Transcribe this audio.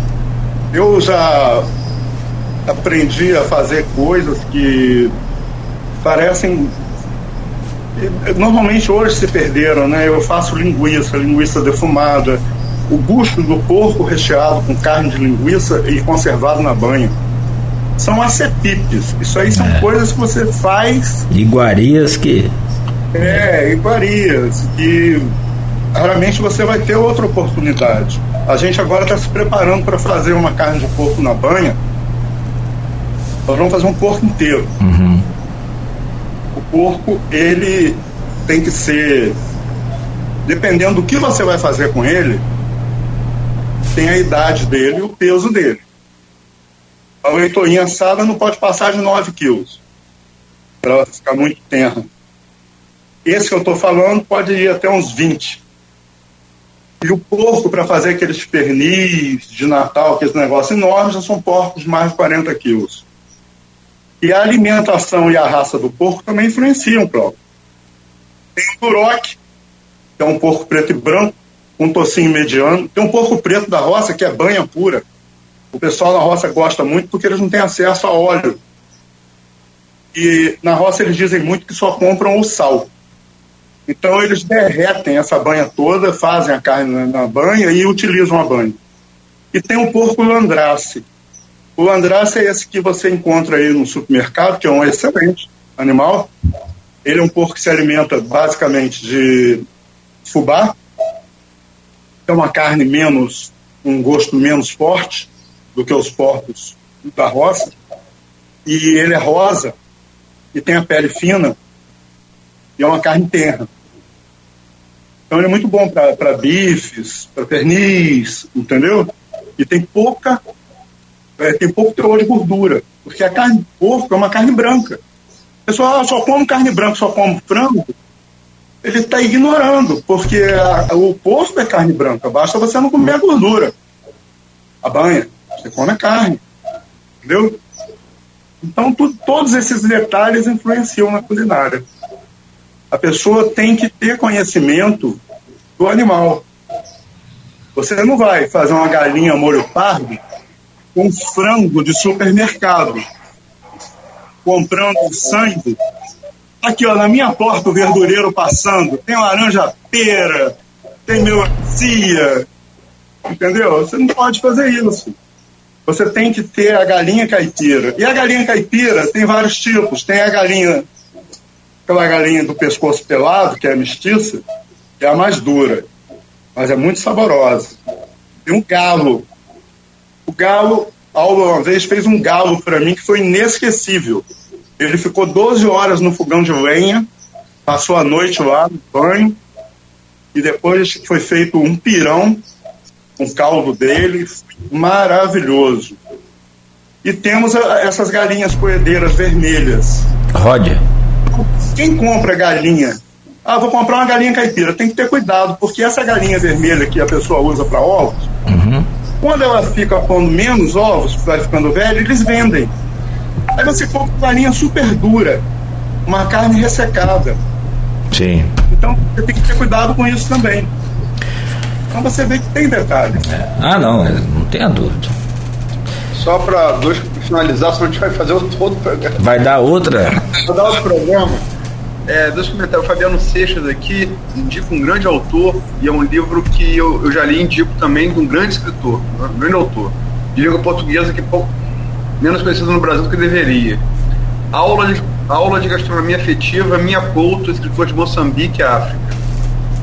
Eu já aprendi a fazer coisas que parecem. Normalmente hoje se perderam, né? Eu faço linguiça, linguiça defumada, o bucho do porco recheado com carne de linguiça e conservado na banha. São acepipes. Isso aí são é. coisas que você faz. Iguarias que. É, iguarias. Que raramente você vai ter outra oportunidade. A gente agora está se preparando para fazer uma carne de porco na banha. Nós vamos fazer um porco inteiro. Uhum. O porco, ele tem que ser. Dependendo do que você vai fazer com ele, tem a idade dele e o peso dele. A leitoinha assada não pode passar de 9 quilos, para ela ficar muito tenra. Esse que eu estou falando pode ir até uns 20. E o porco, para fazer aqueles pernis de Natal, aqueles negócios enormes, já são porcos de mais de 40 quilos. E a alimentação e a raça do porco também influenciam, próprio. Tem o Duroc, que é um porco preto e branco, um tocinho mediano. Tem um porco preto da roça, que é banha pura. O pessoal na roça gosta muito porque eles não têm acesso a óleo. E na roça eles dizem muito que só compram o sal. Então eles derretem essa banha toda, fazem a carne na banha e utilizam a banha. E tem o porco landrace. O landrace é esse que você encontra aí no supermercado, que é um excelente animal, Ele é um porco que se alimenta basicamente de fubá, é uma carne menos, um gosto menos forte do que os porcos da roça, e ele é rosa e tem a pele fina é uma carne terra. Então ele é muito bom para bifes, para pernis, entendeu? E tem pouca, é, tem pouco teor de gordura, porque a carne de porco é uma carne branca. O pessoal ah, só come carne branca, só come frango. Ele está ignorando, porque a, o porco é carne branca, basta você não comer a gordura. A banha, você come a carne. Entendeu? Então, tu, todos esses detalhes influenciam na culinária. A pessoa tem que ter conhecimento do animal. Você não vai fazer uma galinha molho pardo com frango de supermercado, comprando sangue. Aqui, ó, na minha porta, o verdureiro passando, tem laranja pera, tem melancia, entendeu? Você não pode fazer isso. Você tem que ter a galinha caipira. E a galinha caipira tem vários tipos. Tem a galinha aquela galinha do pescoço pelado, que é a mestiça, é a mais dura, mas é muito saborosa. Tem um galo. O galo, Alba uma vez fez um galo para mim que foi inesquecível. Ele ficou 12 horas no fogão de lenha, passou a noite lá no banho, e depois foi feito um pirão com o caldo dele, maravilhoso. E temos a, essas galinhas coedeiras vermelhas. Roger quem compra galinha, ah, vou comprar uma galinha caipira, tem que ter cuidado, porque essa galinha vermelha que a pessoa usa para ovos, uhum. quando ela fica pondo menos ovos, vai ficando velha, eles vendem. Aí você compra uma galinha super dura, uma carne ressecada. Sim. Então você tem que ter cuidado com isso também. Então você vê que tem detalhes. É. Ah, não, não tenha dúvida. Só para dois finalizar, senão a gente vai fazer outro, programa. Vai dar outra? Vai dar outro programa. É, dois comentários. O Fabiano Seixas aqui indica um grande autor e é um livro que eu, eu já li e indico também de um grande escritor, um grande autor, de língua portuguesa que é pouco menos conhecido no Brasil do que deveria. Aula de, aula de gastronomia afetiva, Minha Couto, escritor de Moçambique, África.